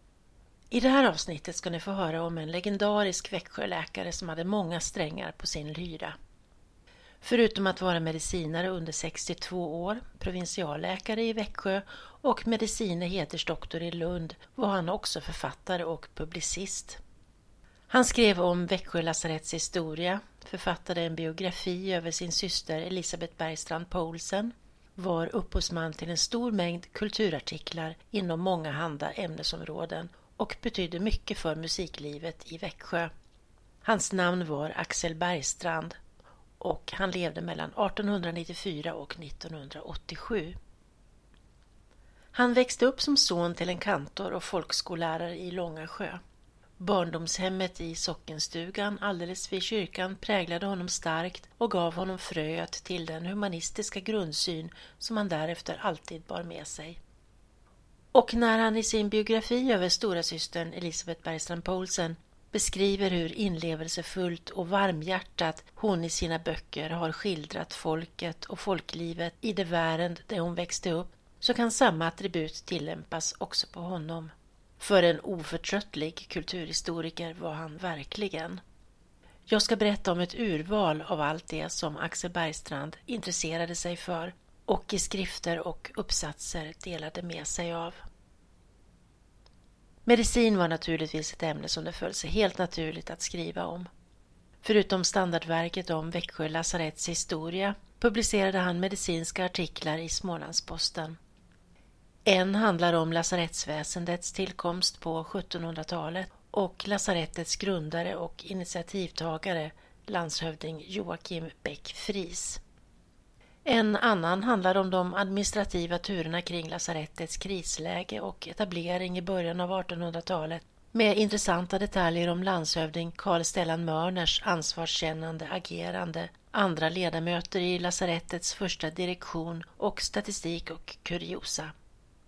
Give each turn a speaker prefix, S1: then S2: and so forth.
S1: I det här avsnittet ska ni få höra om en legendarisk Växjöläkare som hade många strängar på sin lyra. Förutom att vara medicinare under 62 år, provinsialläkare i Växjö och medicine hedersdoktor i Lund var han också författare och publicist. Han skrev om Växjö lasaretts historia, författade en biografi över sin syster Elisabeth Bergstrand Poulsen, var upphovsman till en stor mängd kulturartiklar inom många handa ämnesområden och betydde mycket för musiklivet i Växjö. Hans namn var Axel Bergstrand och han levde mellan 1894 och 1987. Han växte upp som son till en kantor och folkskollärare i Långasjö. Barndomshemmet i sockenstugan alldeles vid kyrkan präglade honom starkt och gav honom fröet till den humanistiska grundsyn som han därefter alltid bar med sig. Och när han i sin biografi över storasystern Elisabeth Bergstrand Poulsen beskriver hur inlevelsefullt och varmhjärtat hon i sina böcker har skildrat folket och folklivet i det värld där hon växte upp så kan samma attribut tillämpas också på honom. För en oförtröttlig kulturhistoriker var han verkligen. Jag ska berätta om ett urval av allt det som Axel Bergstrand intresserade sig för och i skrifter och uppsatser delade med sig av. Medicin var naturligtvis ett ämne som det föll sig helt naturligt att skriva om. Förutom standardverket om Växjö lasaretts historia publicerade han medicinska artiklar i Smålandsposten. En handlar om lasarettsväsendets tillkomst på 1700-talet och lasarettets grundare och initiativtagare, landshövding Joakim Bäck Fries. En annan handlar om de administrativa turerna kring lasarettets krisläge och etablering i början av 1800-talet med intressanta detaljer om landshövding Carl Stellan Mörners ansvarskännande agerande, andra ledamöter i lasarettets första direktion och statistik och kuriosa.